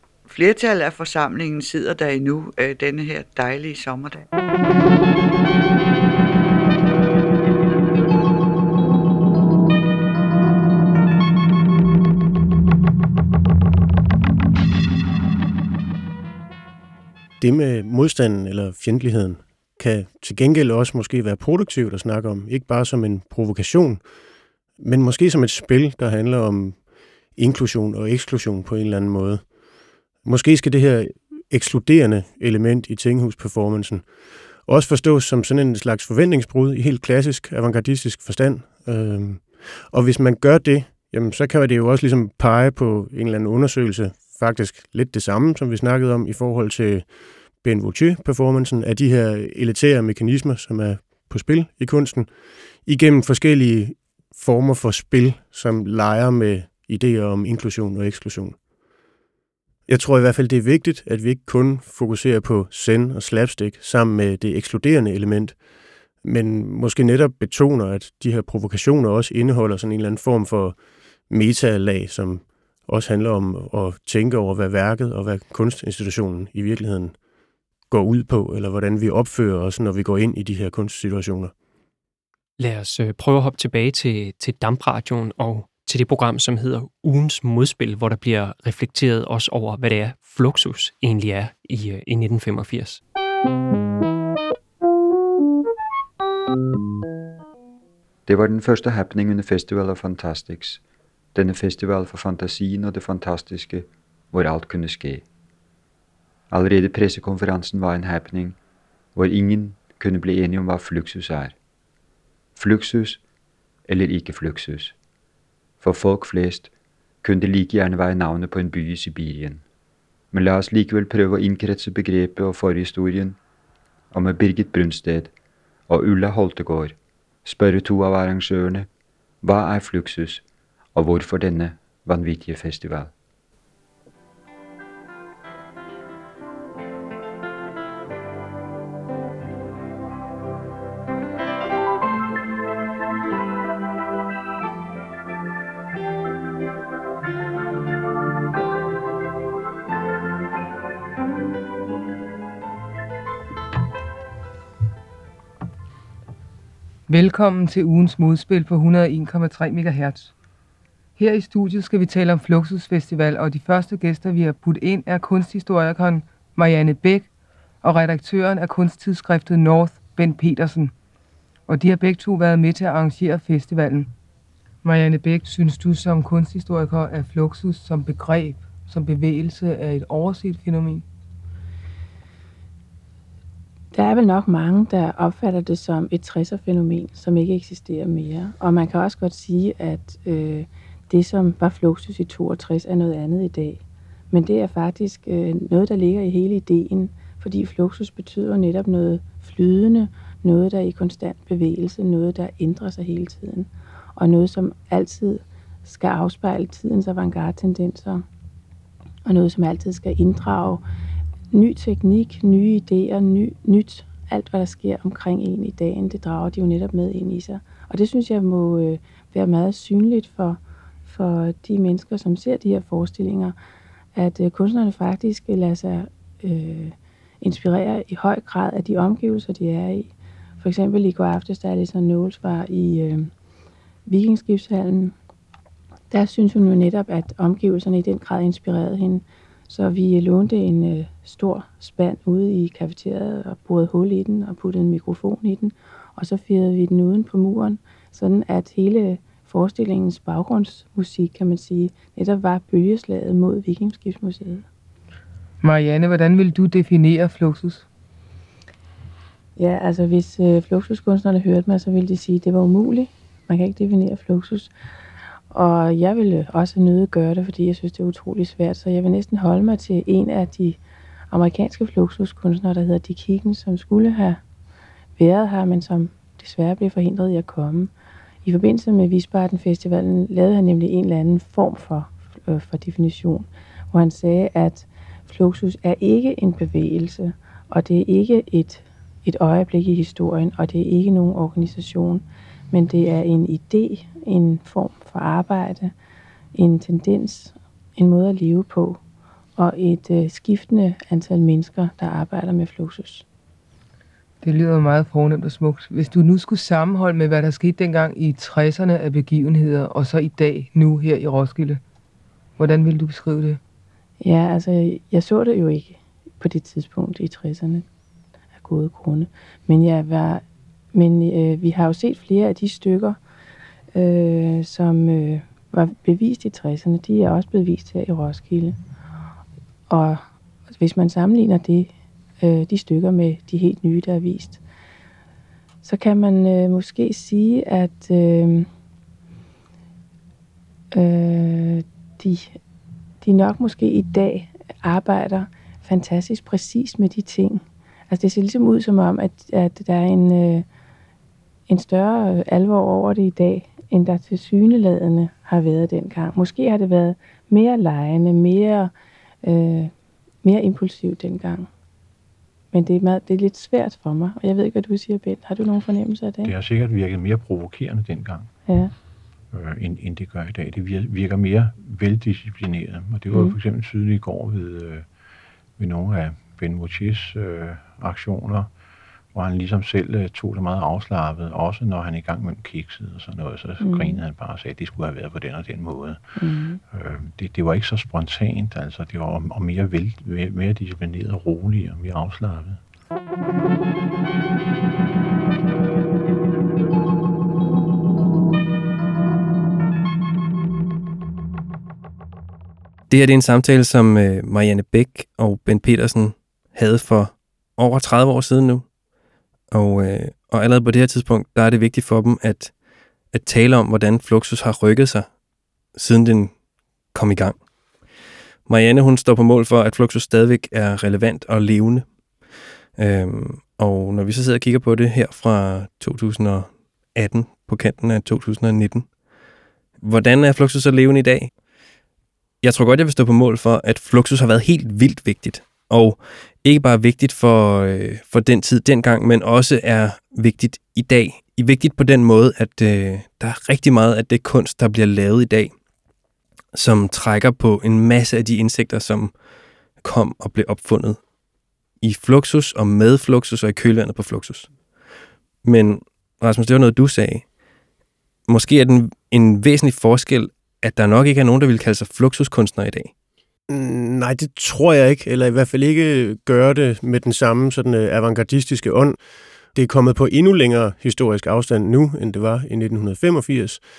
flertallet af forsamlingen sidder der endnu øh, denne her dejlige sommerdag. Det med modstanden eller fjendtligheden kan til gengæld også måske være produktivt at snakke om. Ikke bare som en provokation, men måske som et spil, der handler om inklusion og eksklusion på en eller anden måde. Måske skal det her ekskluderende element i tinghusperformancen også forstås som sådan en slags forventningsbrud i helt klassisk avantgardistisk forstand. Øhm, og hvis man gør det, jamen så kan det jo også ligesom pege på en eller anden undersøgelse, faktisk lidt det samme, som vi snakkede om i forhold til Ben Vautier-performancen af de her elitære mekanismer, som er på spil i kunsten, igennem forskellige former for spil, som leger med idéer om inklusion og eksklusion. Jeg tror i hvert fald, det er vigtigt, at vi ikke kun fokuserer på zen og slapstick sammen med det ekskluderende element, men måske netop betoner, at de her provokationer også indeholder sådan en eller anden form for metalag, som også handler om at tænke over, hvad værket og hvad kunstinstitutionen i virkeligheden går ud på, eller hvordan vi opfører os, når vi går ind i de her kunstsituationer. Lad os øh, prøve at hoppe tilbage til, til dampradioen og til det program, som hedder Ugens Modspil, hvor der bliver reflekteret også over, hvad det er, Fluxus egentlig er i, øh, i 1985. Det var den første happening under Festival of Fantastics. Denne festival for fantasien og det fantastiske, hvor alt kunne ske. Allerede pressekonferensen var en happening, hvor ingen kunne blive enige om hvad Fluxus er. Fluxus eller ikke Fluxus. For folk flest kunne det like gjerne være navnet på en by i Sibirien. Men lad os likevel prøve at indkredse begrebet og forhistorien, og med Birgit Brunsted og Ulla Holtegård spørge to av arrangørerne, hvad er Fluxus, og hvorfor denne vanvittige festival? Velkommen til ugens modspil på 101,3 MHz. Her i studiet skal vi tale om Fluxus Festival, og de første gæster, vi har putt ind, er kunsthistorikeren Marianne Bæk og redaktøren af kunsttidsskriftet North, Ben Petersen. Og de har begge to været med til at arrangere festivalen. Marianne Bæk, synes du som kunsthistoriker, at Fluxus som begreb, som bevægelse, er et overset fænomen? Der er vel nok mange, der opfatter det som et 60'er-fænomen, som ikke eksisterer mere. Og man kan også godt sige, at øh, det, som var Fluxus i 62, er noget andet i dag. Men det er faktisk øh, noget, der ligger i hele ideen, fordi fluxus betyder netop noget flydende, noget, der er i konstant bevægelse, noget, der ændrer sig hele tiden, og noget, som altid skal afspejle tidens avantgarde-tendenser, og noget, som altid skal inddrage ny teknik, nye idéer, ny, nyt, alt hvad der sker omkring en i dagen, det drager de jo netop med ind i sig. Og det synes jeg må øh, være meget synligt for, for de mennesker, som ser de her forestillinger, at øh, kunstnerne faktisk øh, lader sig øh, inspirere i høj grad af de omgivelser, de er i. For eksempel i går aftes, da Alison Knowles var i øh, Vikingskibshallen, der synes hun jo netop, at omgivelserne i den grad inspirerede hende. Så vi øh, lånte en øh, stor spand ude i kafeteriet og borede hul i den og puttede en mikrofon i den. Og så firede vi den uden på muren, sådan at hele forestillingens baggrundsmusik, kan man sige, netop var bølgeslaget mod Vikingskibsmuseet. Marianne, hvordan vil du definere Fluxus? Ja, altså hvis øh, Fluxuskunstnerne hørte mig, så ville de sige, at det var umuligt. Man kan ikke definere Fluxus. Og jeg ville også nøde gøre det, fordi jeg synes, det er utrolig svært. Så jeg vil næsten holde mig til en af de amerikanske fluxuskunstnere, der hedder Dick Higgins, som skulle have været her, men som desværre blev forhindret i at komme. I forbindelse med Visbarden Festivalen lavede han nemlig en eller anden form for, øh, for definition, hvor han sagde, at fluxus er ikke en bevægelse, og det er ikke et, et øjeblik i historien, og det er ikke nogen organisation, men det er en idé, en form for arbejde, en tendens, en måde at leve på, og et øh, skiftende antal mennesker, der arbejder med fluxus. Det lyder meget fornemt og smukt. Hvis du nu skulle sammenholde med, hvad der skete dengang i 60'erne af begivenheder, og så i dag, nu her i Roskilde, hvordan vil du beskrive det? Ja, altså, jeg så det jo ikke på det tidspunkt i 60'erne af gode grunde. Men, jeg var, men øh, vi har jo set flere af de stykker, øh, som øh, var bevist i 60'erne, de er også blevet vist her i Roskilde. Og hvis man sammenligner det, øh, de stykker med de helt nye, der er vist, så kan man øh, måske sige, at øh, øh, de, de nok måske i dag arbejder fantastisk præcis med de ting. Altså det ser ligesom ud som om, at, at der er en, øh, en større alvor over det i dag, end der til syneladende har været dengang. Måske har det været mere lejende, mere, øh, mere impulsivt dengang. Men det er, meget, det er lidt svært for mig, og jeg ved ikke, hvad du siger, Bent. Har du nogen fornemmelse af det? Det har sikkert virket mere provokerende dengang, ja. øh, end, end det gør i dag. Det virker mere veldisciplineret, og det var mm. for eksempel tydeligt i går ved, øh, ved nogle af Ben Mochis øh, aktioner, hvor han ligesom selv øh, tog det meget afslappet, også når han i gang med kikset og sådan noget, så mm. grinede han bare og sagde, at det skulle have været på den og den måde. Mm. Øh, det, det var ikke så spontant, altså det var og mere, vel, mere, mere disciplineret, roligt og mere afslappet. Det her det er en samtale, som øh, Marianne Bæk og Ben Petersen havde for over 30 år siden nu. Og, øh, og allerede på det her tidspunkt, der er det vigtigt for dem at, at tale om, hvordan Fluxus har rykket sig, siden den kom i gang. Marianne, hun står på mål for, at Fluxus stadigvæk er relevant og levende. Øhm, og når vi så sidder og kigger på det her fra 2018 på kanten af 2019, hvordan er Fluxus så levende i dag? Jeg tror godt, jeg vil stå på mål for, at Fluxus har været helt vildt vigtigt. Og ikke bare vigtigt for, øh, for den tid dengang, men også er vigtigt i dag. I vigtigt på den måde, at øh, der er rigtig meget af det kunst, der bliver lavet i dag, som trækker på en masse af de indsigter, som kom og blev opfundet i Fluxus og med Fluxus og i kølvandet på Fluxus. Men Rasmus, det var noget, du sagde. Måske er den en væsentlig forskel, at der nok ikke er nogen, der vil kalde sig fluxuskunstner i dag. Mm, nej, det tror jeg ikke, eller i hvert fald ikke gøre det med den samme sådan øh, avantgardistiske ånd. Det er kommet på endnu længere historisk afstand nu, end det var i 1985.